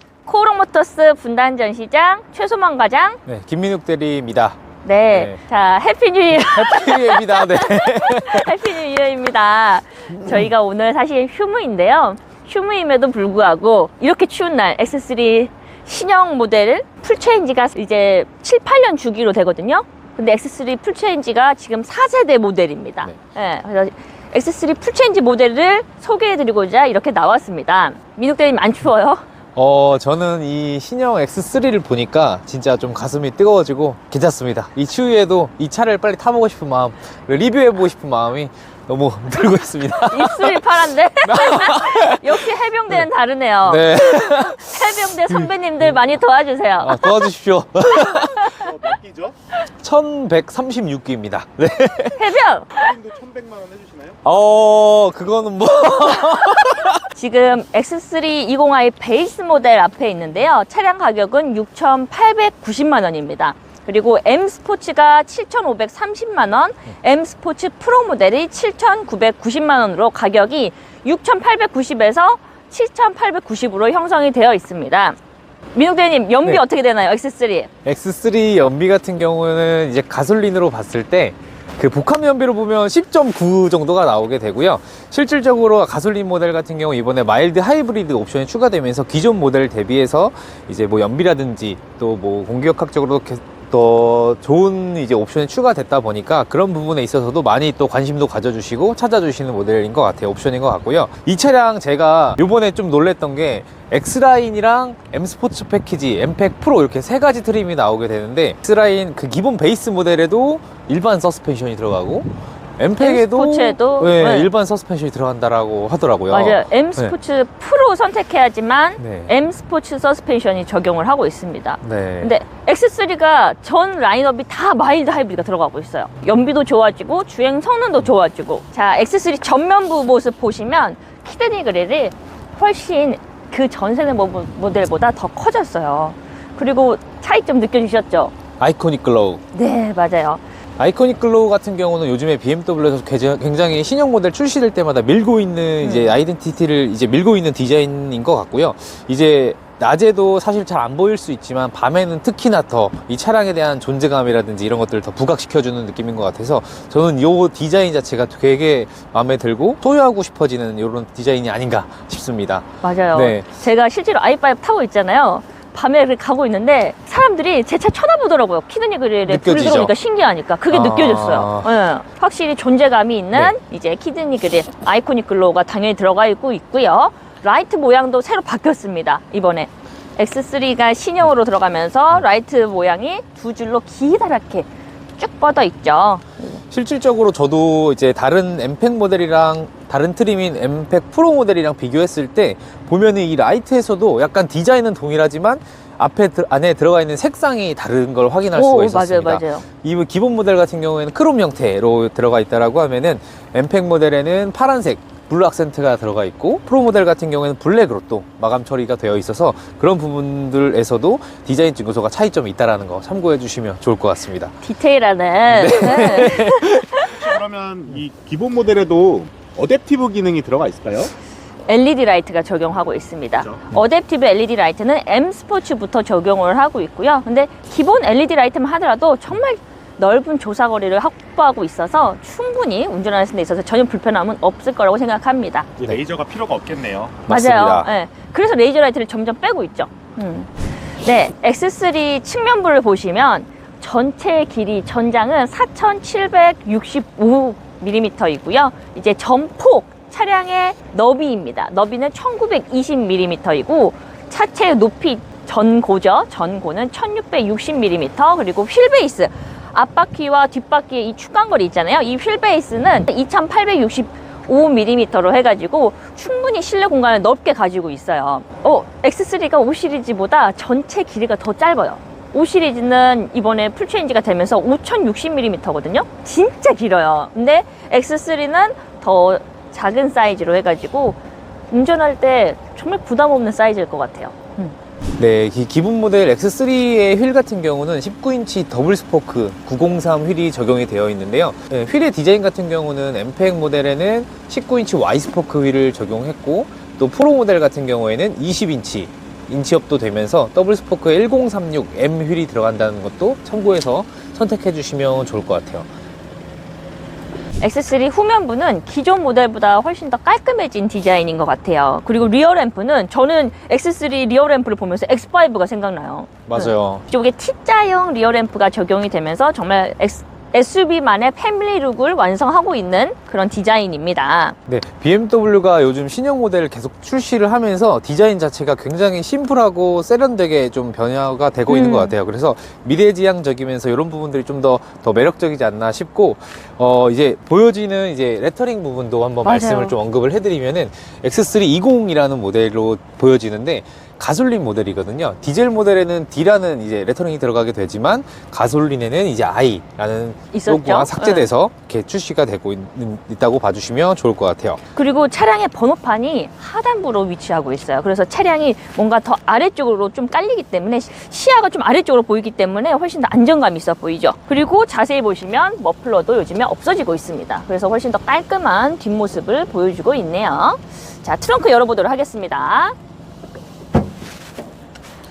코오롱모터스 분단 전시장 최소만 과장. 네, 김민욱 대리입니다. 네. 네. 자, 해피 뉴 이어. 해피입니다. 네. 해피 뉴 이어입니다. 저희가 오늘 사실 휴무인데요. 휴무임에도 불구하고 이렇게 추운 날 X3 신형 모델 풀체인지가 이제 7, 8년 주기로 되거든요. 근데 X3 풀체인지가 지금 4세대 모델입니다. 네. 네, 그래서 X3 풀체인지 모델을 소개해드리고자 이렇게 나왔습니다. 민욱 대리님 안 추워요? 어, 저는 이 신형 X3를 보니까 진짜 좀 가슴이 뜨거워지고 괜찮습니다. 이 추위에도 이 차를 빨리 타보고 싶은 마음, 리뷰해보고 싶은 마음이 너무 들고 있습니다. 입술이 파란데? 역시 해병대는 다르네요. 네. 해병대 선배님들 많이 도와주세요. 아, 도와주십시오. 어, 몇 끼죠? 1136기입니다. 네. 해병! 할인도 1,100만 원 해주시나요? 어, 그거는 뭐. 지금 X3 20i 베이스 모델 앞에 있는데요. 차량 가격은 6,890만 원입니다. 그리고 M 스포츠가 7,530만 원, M 스포츠 프로 모델이 7,990만 원으로 가격이 6,890에서 7,890으로 형성이 되어 있습니다. 민욱 대님 연비 네. 어떻게 되나요? X3. X3 연비 같은 경우는 이제 가솔린으로 봤을 때 그 복합 연비로 보면 10.9 정도가 나오게 되고요. 실질적으로 가솔린 모델 같은 경우 이번에 마일드 하이브리드 옵션이 추가되면서 기존 모델 대비해서 이제 뭐 연비라든지 또 뭐 공격학적으로 개- 더 좋은 이제 옵션이 추가됐다 보니까 그런 부분에 있어서도 많이 또 관심도 가져주시고 찾아주시는 모델인 것 같아요. 옵션인 것 같고요. 이 차량 제가 요번에 좀 놀랬던 게 X라인이랑 M 스포츠 패키지, M팩 프로 이렇게 세 가지 트림이 나오게 되는데 X라인 그 기본 베이스 모델에도 일반 서스펜션이 들어가고 M팩에도 스포츠에도, 네, 네. 일반 서스펜션이 들어간다라고 하더라고요. 맞아요. M 스포츠 프로 선택해야지만 네. M 스포츠 서스펜션이 적용을 하고 있습니다. 네. 근데 X3가 전 라인업이 다 마일드 하이브리드가 들어가고 있어요. 연비도 좋아지고 주행 성능도 좋아지고. 자, X3 전면부 모습 보시면 키드니 그릴이 훨씬 그 전세대 모- 모델보다 더 커졌어요. 그리고 차이점 느껴지셨죠? 아이코닉 글로우. 네, 맞아요. 아이코닉 글로우 같은 경우는 요즘에 BMW에서 굉장히 신형 모델 출시될 때마다 밀고 있는 이제 아이덴티티를 이제 밀고 있는 디자인인 것 같고요. 이제 낮에도 사실 잘 안 보일 수 있지만 밤에는 특히나 더 이 차량에 대한 존재감이라든지 이런 것들을 더 부각시켜주는 느낌인 것 같아서 저는 이 디자인 자체가 되게 마음에 들고 소유하고 싶어지는 이런 디자인이 아닌가 싶습니다. 맞아요. 네. 제가 실제로 i5 타고 있잖아요. 밤에 가고 있는데 사람들이 제 차 쳐다보더라고요. 키드니 그릴에 불이 느껴지죠? 들어오니까 신기하니까 그게 아. 느껴졌어요. 예. 확실히 존재감이 있는 네. 이제 키드니 그릴 아이코닉 글로우가 당연히 들어가 있고 있고요. 라이트 모양도 새로 바뀌었습니다. 이번에 X3가 신형으로 들어가면서 라이트 모양이 두 줄로 기다랗게 쭉 뻗어 있죠. 실질적으로 저도 이제 다른 엠팩 모델이랑 다른 트림인 엠팩 프로 모델이랑 비교했을 때 보면은 이 라이트에서도 약간 디자인은 동일하지만 앞에 들- 안에 들어가 있는 색상이 다른 걸 확인할 수가 오, 있었습니다. 맞아요, 맞아요. 이 기본 모델 같은 경우에는 크롬 형태로 들어가 있다라고 하면은 엠팩 모델에는 파란색 블루 악센트가 들어가 있고 프로 모델 같은 경우에는 블랙으로 또 마감 처리가 되어 있어서 그런 부분들에서도 디자인 요소가 차이점이 있다라는 거 참고해 주시면 좋을 것 같습니다. 디테일하네. 네. 그러면 이 기본 모델에도 어댑티브 기능이 들어가 있을까요? LED 라이트가 적용하고 있습니다. 그렇죠. 어댑티브 LED 라이트는 M 스포츠부터 적용을 하고 있고요. 근데 기본 LED 라이트만 하더라도 정말 넓은 조사거리를 확보하고 있어서 충분히 운전하는 데 있어서 전혀 불편함은 없을 거라고 생각합니다. 이제 레이저가 필요가 없겠네요. 맞습니다. 맞아요. 예. 그래서 레이저 라이트를 점점 빼고 있죠. 음. 네, X3 측면부를 보시면 전체 길이 전장은 4,765mm이고요. 이제 전폭 차량의 너비입니다. 너비는 1,920mm이고 차체의 높이 전고죠. 전고는 1,660mm 그리고 휠 베이스 앞바퀴와 뒷바퀴의 이 축간거리 있잖아요. 이 휠 베이스는 2,865mm로 해가지고 충분히 실내 공간을 넓게 가지고 있어요. 어, X3가 5 시리즈보다 전체 길이가 더 짧아요. 5 시리즈는 이번에 풀체인지가 되면서 5,060mm거든요. 진짜 길어요. 근데 X3는 더 작은 사이즈로 해가지고 운전할 때 정말 부담 없는 사이즈일 것 같아요. 음. 네, 기, 기본 모델 X3의 휠 같은 경우는 19인치 더블 스포크 903 휠이 적용이 되어 있는데요. 네, 휠의 디자인 같은 경우는 엠팩 모델에는 19인치 Y 스포크 휠을 적용했고 또 프로 모델 같은 경우에는 20인치 인치업도 되면서 더블 스포크 1036M 휠이 들어간다는 것도 참고해서 선택해 주시면 좋을 것 같아요. X3 후면부는 기존 모델보다 훨씬 더 깔끔해진 디자인인 것 같아요. 그리고 리어 램프는 저는 X3 리어 램프를 보면서 X5가 생각나요. 맞아요. 이쪽에 T자형 리어 램프가 적용이 되면서 정말 X, SUV만의 패밀리 룩을 완성하고 있는 그런 디자인입니다. 네, BMW가 요즘 신형 모델을 계속 출시를 하면서 디자인 자체가 굉장히 심플하고 세련되게 좀 변화가 되고 있는 음. 것 같아요. 그래서 미래지향적이면서 이런 부분들이 좀 더 더 매력적이지 않나 싶고 어 이제 보여지는 이제 레터링 부분도 한번 맞아요. 말씀을 좀 언급을 해드리면은 X3 20이라는 모델로 보여지는데 가솔린 모델이거든요. 디젤 모델에는 D라는 이제 레터링이 들어가게 되지만 가솔린에는 이제 I라는 있었죠? 로고가 삭제돼서 이렇게 출시가 되고 있, 있다고 봐주시면 좋을 것 같아요. 그리고 차량의 번호판이 하단부로 위치하고 있어요. 그래서 차량이 뭔가 더 아래쪽으로 좀 깔리기 때문에 시- 시야가 좀 아래쪽으로 보이기 때문에 훨씬 더 안정감 있어 보이죠. 그리고 자세히 보시면 머플러도 요즘에 없어지고 있습니다. 그래서 훨씬 더 깔끔한 뒷모습을 보여주고 있네요. 자, 트렁크 열어보도록 하겠습니다.